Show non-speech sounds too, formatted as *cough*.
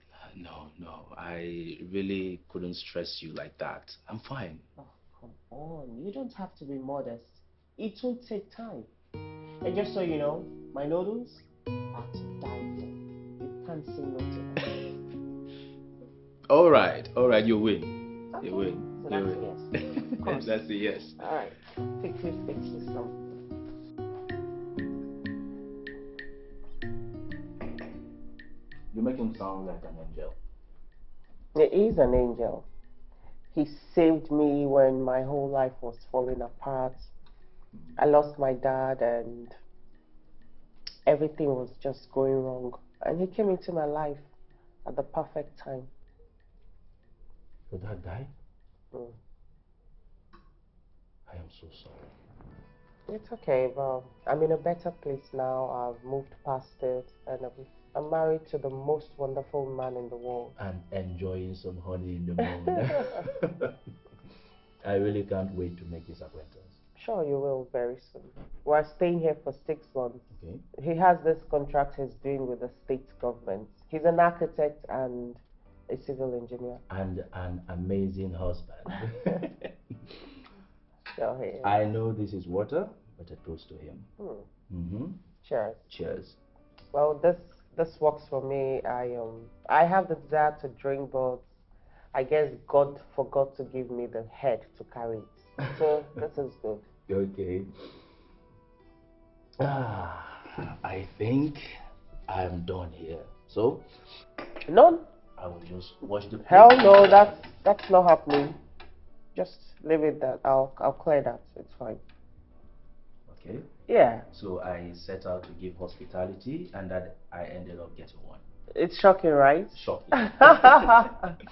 No, no, I really couldn't stress you like that. I'm fine. Oh, come on. You don't have to be modest. It won't take time. And just so you know, my noodles are to die for. You can't say no to them. *laughs* All right, all right, you win. Okay. You win. So you that's a win. yes. *laughs* Of course. that's a yes. All right. Quickly fix this something. You make him sound like an angel. He is an angel. He saved me when my whole life was falling apart. I lost my dad and everything was just going wrong. And he came into my life at the perfect time. Your dad died? Mm. I am so sorry. It's okay, but I'm in a better place now. I've moved past it and I'm, I'm married to the most wonderful man in the world. And enjoying some honey in the morning. *laughs* *laughs* I really can't wait to make his acquaintance. Sure, you will very soon. We're staying here for six months. Okay. He has this contract he's doing with the state government. He's an architect and a civil engineer. And an amazing husband. *laughs* So he, I know this is water, but a toast to him. hmm, Mm-hmm. cheers. Cheers. Well, this this works for me. I um I have the desire to drink, but I guess God forgot to give me the head to carry it. So *laughs* this is good. Okay. Ah, I think I'm done here. So None? I will just watch the Hell no, that's that's not happening. Just leave it that. I'll I'll clear that. It's fine. Okay. Yeah, So I set out to give hospitality, and that I ended up getting one. It's shocking, right? Shocking. *laughs* and